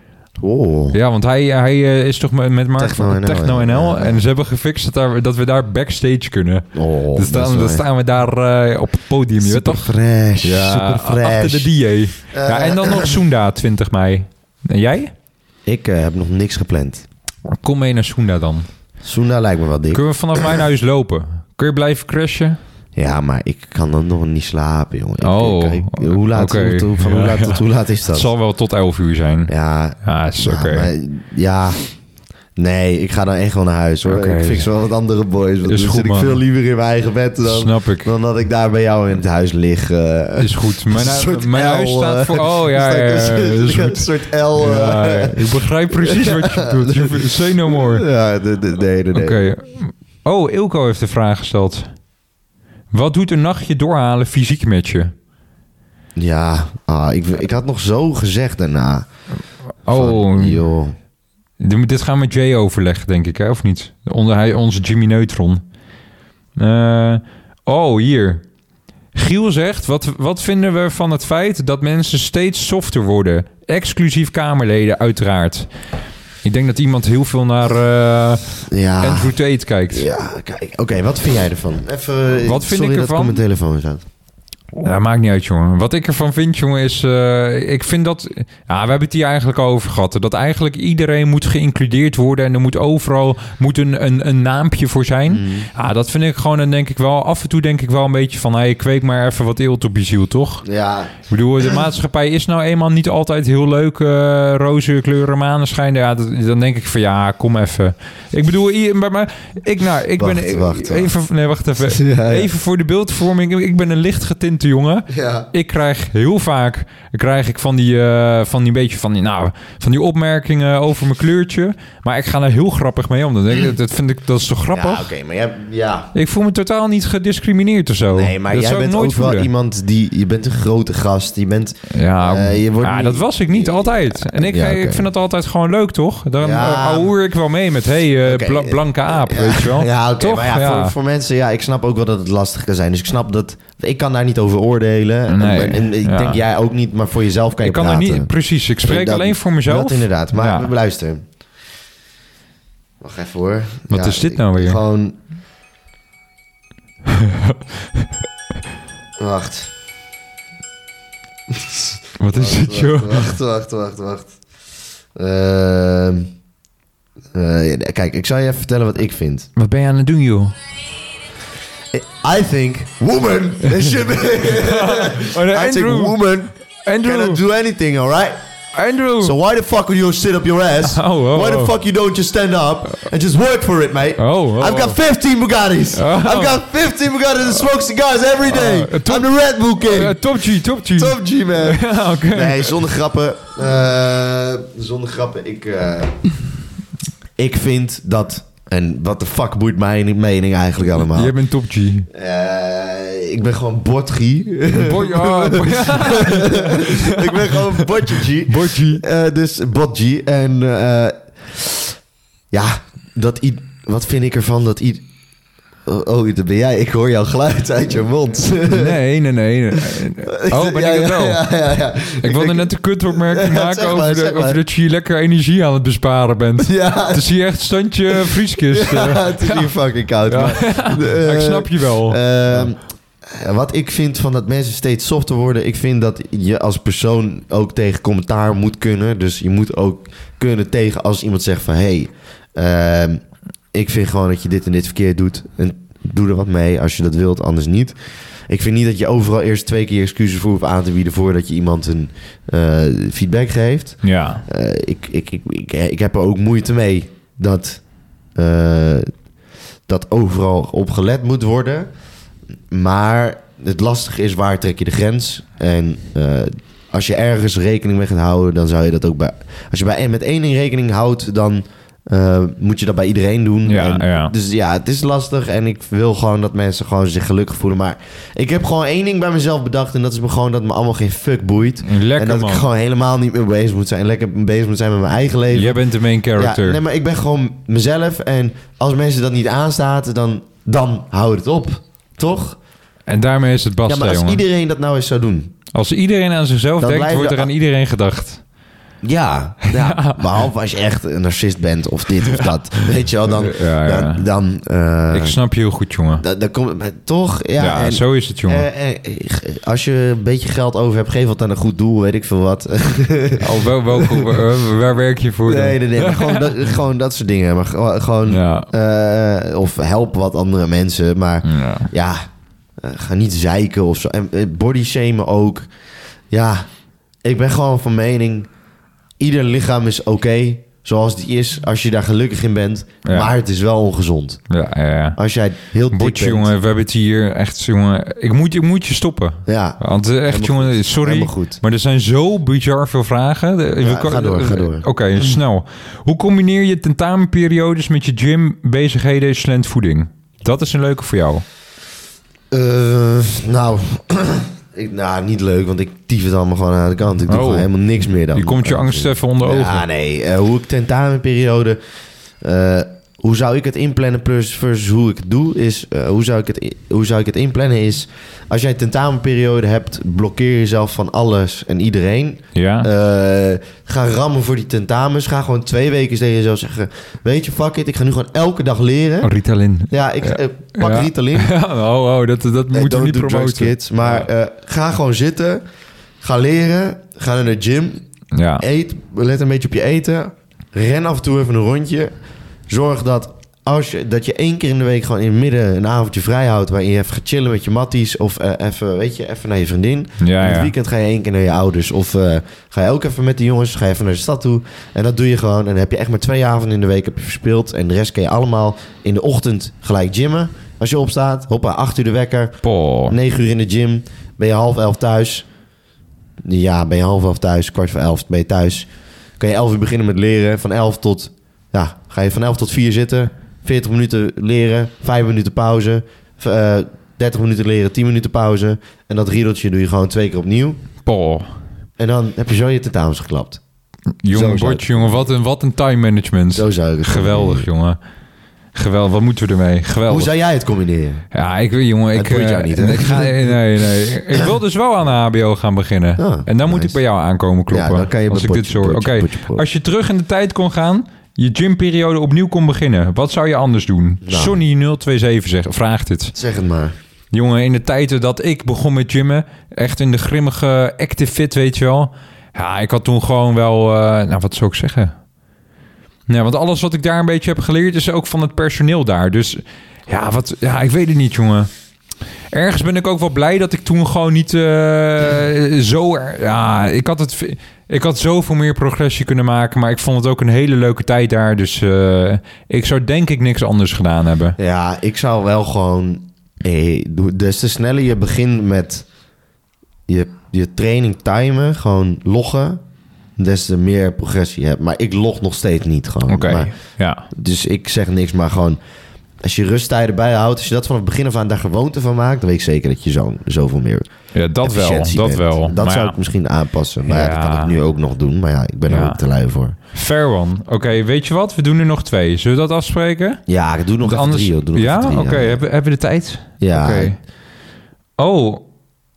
Oh. Ja, want hij, hij eh, is toch met met Mark Techno van NL, Techno ja. NL. En ze hebben gefixt dat, daar, dat we daar backstage kunnen. Oh, dus dan, dan staan we daar eh, op het podium, je weet Super toch? fresh. Ja, super achter de fresh. Eh, DJ. ja, en dan nog Soenda, 20 mei. En jij? ik eh, heb nog niks gepland. Kom mee naar Soenda dan. Soenda lijkt me wel dik. Kunnen we vanaf mijn huis lopen? Kun je blijven crashen? Ja, maar ik kan dan nog niet slapen, jongen. Ik- Oh, ik- ik- hoe laat, oké. hoe- hoe- van hoe Ja. laat tot hoe laat is dat? Het zal wel tot 11 uur zijn. Ja, Ja, is nou, oké. maar- ja. Nee, ik ga dan echt wel naar huis, hoor. Oké. Ik fix wel wat andere boys. Want Is dan goed, zit ik man. veel liever in mijn eigen bed dan, Snap ik. dan dat ik daar bij jou in het huis lig. eh. Is goed. Mijn, Een soort mijn L, huis staat eh. voor... Oh, ja, Staat ja, een ja, soort- dat is Een goed. soort L. eh. Ja, ik begrijp precies wat je doet. Je hoeft- Say no more. Oké. Ja, de- de- nee, nee, nee. Oh, Ilko heeft de vraag gesteld. Wat doet een nachtje doorhalen fysiek met je? Ja, ah, ik, ik had nog zo gezegd daarna. Oh, Van, joh. dit dit gaan we met Jay overleggen, denk ik, hè? of niet? Onder, hij, onze Jimmy Neutron. Eh, oh, hier. Giel zegt, wat, wat vinden we van het feit dat mensen steeds softer worden? Exclusief Kamerleden, uiteraard. Ik denk dat iemand heel veel naar eh, Ja. Andrew Tate kijkt. Ja, kijk. Oké, wat vind jij ervan? Even, eh, Wat vind sorry ik dat ervan? op mijn telefoon is aan. Ja, maakt niet uit, jongen. Wat ik ervan vind, jongen, is... eh, ik vind dat... Ja, we hebben het hier eigenlijk al over gehad. hè, Dat eigenlijk iedereen moet geïncludeerd worden. En er moet overal moet een, een, een naampje voor zijn. Mhm. Ja, dat vind ik gewoon... En denk ik wel... Af en toe denk ik wel een beetje van... Hé, hey, kweek maar even wat eelt op je ziel, toch? Ja, Ik bedoel, de maatschappij is nou eenmaal niet altijd heel leuk. eh roze kleuren, maneschijn. Ja, dat- dan denk ik van... Ja, kom even. Ik bedoel, hier, bij mij... Ik, nou, ik Wacht, ben... ik- wacht, wacht. Even, nee, wacht even. Ja, ja. Even voor de beeldvorming. Ik ben een licht getinte jongen. ja. Ik krijg heel vaak krijg ik van die, eh, van die beetje van die, nou, van die opmerkingen over mijn kleurtje. Maar ik ga daar heel grappig mee om. Dan denk ik, dat- dat vind ik dat is toch grappig. Ja, oké, maar jij... Ja. Ik voel me totaal niet gediscrimineerd of zo. Nee, maar dat jij zou ik bent nooit ook wel voelen. iemand die... Je bent een grote gast. Je bent... Ja, Eh, je wordt ja niet- dat was ik niet altijd. En ik, Ja, oké. ik vind het altijd gewoon leuk, toch? Dan Ja. ja. ik wel mee met, hé, hey, eh, Oké. bla- blanke aap, weet je wel. Ja, oké. Toch? maar ja, Voor, voor mensen... Ja, ik snap ook wel dat het lastig kan zijn. Dus ik snap dat... Ik kan daar niet over oordelen. En- Nee, en, en ik ja. denk jij ook niet, maar voor jezelf kan je ik kan er praten. niet, precies, ik spreek Dat- alleen voor mezelf. Dat inderdaad. Maar Ja. luister. Wacht even hoor. Wat is dit nou weer? Gewoon... wacht. Wat is dit, joh? Wacht, wacht, wacht, wacht. Ehm, eh, kijk, ik zal je even vertellen wat ik vind. Wat ben je aan het doen, joh? I think woman they should be. Oh, nee, I think Andrew, woman cannot Andrew, do anything, alright? Andrew. So why the fuck would you sit up your ass? Oh, oh, why the oh. fuck you don't just stand up and just work for it, mate? Oh, oh, I've got 15 Bugattis. Oh. I've got 15 Bugattis and smoke cigars every day. Oh, top- I'm the Red Bull King. Eh, top G, top G. Top G, man. Ja, oké. Nee, zonder grappen. Eh, zonder grappen. Ik, eh, ik vind dat... En wat de fuck boeit mijn mening eigenlijk allemaal? Jij bent top G. Eh, ik ben gewoon Botgie. Boy, oh, boy, ik ben gewoon Botje G. boy G. Eh, dus Botji. En eh, ja, dat i- wat vind ik ervan dat i- Oh, oh, dat ben jij. Ik hoor jouw geluid uit je mond. Nee, nee, nee. nee. Oh, ben Ja, ik het ja, wel? Ja, ja, ja. Ik wilde denk- net een kutopmerking Ja, maken zeg maar, over, de, zeg maar. over dat je hier lekker energie aan het besparen bent. Ja, Het is hier echt standje vrieskist. eh. ja, het is hier fucking koud. Ja. maar, eh, ik snap je wel. Ehm, wat ik vind van dat mensen steeds softer worden, ik vind dat je als persoon ook tegen commentaar moet kunnen. Dus je moet ook kunnen tegen als iemand zegt van hé, hey, ehm, ik vind gewoon dat je dit en dit verkeerd doet. En doe er wat mee als je dat wilt, anders niet. Ik vind niet dat je overal eerst twee keer excuses voor hoeft aan te bieden voordat je iemand een eh, feedback geeft. ja. Eh, ik, ik, ik, ik, ik heb er ook moeite mee dat, eh, dat overal op gelet moet worden. Maar het lastige is waar trek je de grens. En eh, als je ergens rekening mee gaat houden, dan zou je dat ook bij. Als je bij, met één ding rekening houdt, dan eh, moet je dat bij iedereen doen. Ja, En ja. Dus ja, het is lastig. En ik wil gewoon dat mensen gewoon zich gelukkig voelen. Maar ik heb gewoon één ding bij mezelf bedacht. En dat is me gewoon dat me allemaal geen fuck boeit Lekker en dat man. ik gewoon helemaal niet meer bezig moet zijn. Lekker bezig moet zijn met mijn eigen leven. Jij bent de main character. Ja, nee, maar ik ben gewoon mezelf. En als mensen dat niet aanstaat, dan, dan houdt het op. Toch? En daarmee is het ja, basta, maar als jongen. iedereen dat nou eens zou doen. Als iedereen aan zichzelf Dan denkt, blijven wordt er de- aan iedereen gedacht. Ja, ja. behalve als je echt een narcist bent of dit of dat. Weet je wel, dan... Ja, ja. Dan, dan, eh, ik snap je heel goed, jongen. dan, dan komt het maar toch... Ja, Ja, en- zo is het, jongen. eh, eh, eh, als je een beetje geld over hebt, geef wat aan een goed doel, weet ik veel wat. Oh, wel, welke- waar- waar werk je voor? dan? Nee, nee, nee. maar gewoon, dat, gewoon dat soort dingen. Maar gewo- gewoon... Ja. Eh, of help wat andere mensen. Maar Ja. ja, eh, ga niet zeiken of zo. En eh, body shamen ook. Ja, ik ben gewoon van mening... ieder lichaam is oké zoals die is... als je daar gelukkig in bent. Ja. Maar het is wel ongezond. Ja, ja, ja. Als jij heel dik Botje, bent... jongen, we hebben het hier echt, jongen. Ik moet, ik moet je stoppen. Ja, Want eh, echt, Helemaal jongen, goed. sorry. helemaal goed. Maar er zijn zo bizar veel vragen. De- Ja, we ko- ga door, de- ga door. Mm. Oké, snel. Hoe combineer je tentamenperiodes met je gym, bezigheden, slant voeding? Dat is een leuke voor jou. Eh, nou... Ik, nou, niet leuk, want ik tief het allemaal gewoon aan de kant. Ik doe Oh. gewoon helemaal niks meer dan. Eh, Je komt je angst even onder Ja, ogen. nee. eh, hoe ik tentamenperiode... eh, hoe zou ik het inplannen plus versus hoe ik het doe, is eh, hoe, zou ik het, i- hoe zou ik het inplannen is als jij een tentamenperiode hebt, blokkeer jezelf van alles en iedereen. Ja. Eh, ga rammen voor die tentamens. Ga gewoon twee weken tegen jezelf zeggen, weet je, fuck it, ik ga nu gewoon elke dag leren. Ritalin. Ja, ik eh, pak Oh. Ja. Ritalin. oh, oh, dat, dat Eh, moeten we don't niet do drugs, promoten. kids. Maar eh, ga gewoon zitten. Ga leren. Ga naar de gym. Ja. Eet. Let een beetje op je eten. Ren af en toe even een rondje. Zorg dat, als je, dat je één keer in de week gewoon in het midden een avondje vrij houdt... waarin je even gaat chillen met je matties of eh, even, weet je, even naar je vriendin. Ja, In het ja. weekend ga je één keer naar je ouders. Of eh, ga je ook even met de jongens, ga je even naar de stad toe. En dat doe je gewoon. En dan heb je echt maar twee avonden in de week heb je verspeeld. En de rest kan je allemaal in de ochtend gelijk gymmen. Als je opstaat, hoppa, acht uur de wekker. Poh. 9 uur in de gym. Ben je half elf thuis. Ja, ben je half elf thuis. Kwart voor elf ben je thuis. Kan je elf uur beginnen met leren. Van elf tot... Ja, ga je van elf tot vier zitten. 40 minuten leren. Vijf minuten pauze. v- eh, 30 minuten leren. 10 minuten pauze. En dat riedeltje doe je gewoon twee keer opnieuw. Poh. En dan heb je zo je tentamens geklapt. Jongen, zou bord, het- jongen. Wat een, wat een time management. Zo zou ik het Geweldig, combineren. jongen. Geweldig. Wat moeten we ermee? Geweldig. Hoe zou jij het combineren? Ja, ik weet, jongen, Het ik, boeit eh, jou niet, hè? ik ga, nee, nee, nee. Ik wil dus wel aan de HBO gaan beginnen. Ah, en dan moet nice. ik bij jou aankomen kloppen. Ja, dan kan je als ik bij dit potje, zo. Oké, potje, potje, potje. als je terug in de tijd kon gaan, je gymperiode opnieuw kon beginnen, wat zou je anders doen? Nou. Sonny 027 zegt, vraagt het. Zeg het maar. Jongen, in de tijden dat ik begon met gymmen, echt in de grimmige active fit, weet je wel. Ja, ik had toen gewoon wel, eh, nou wat zou ik zeggen? Ja, want alles wat ik daar een beetje heb geleerd is ook van het personeel daar. Dus ja, wat, ja ik weet het niet, jongen. Ergens ben ik ook wel blij dat ik toen gewoon niet eh, zo... er- ja, ik had, het, ve- ik had zoveel meer progressie kunnen maken. Maar ik vond het ook een hele leuke tijd daar. Dus eh, ik zou denk ik niks anders gedaan hebben. Ja, ik zou wel gewoon. eh, doe- dus te sneller je begint met je, je training timen, gewoon loggen, des te meer progressie je hebt. Maar ik log nog steeds niet gewoon. Oké, Maar- ja. dus ik zeg niks, maar gewoon. Als je rusttijden bijhoudt, als je dat vanaf het begin af aan daar gewoonte van maakt, dan weet ik zeker dat je zo, zoveel meer. Ja, dat wel. efficiëntie Dat bent. wel. Dat Maar zou ja, ik misschien aanpassen. Maar ja. dat kan Ja. ik nu ook nog doen. Maar ja, ik ben er Ja. ook te lui voor. Fair one. Oké, weet je wat? We doen er nog twee. Zullen we dat afspreken? Ja, ik doe nog Want even drie. joh. Doe nog ja? even Oké, drie, ja. hebben, hebben we de tijd? Ja, Oké. Oh.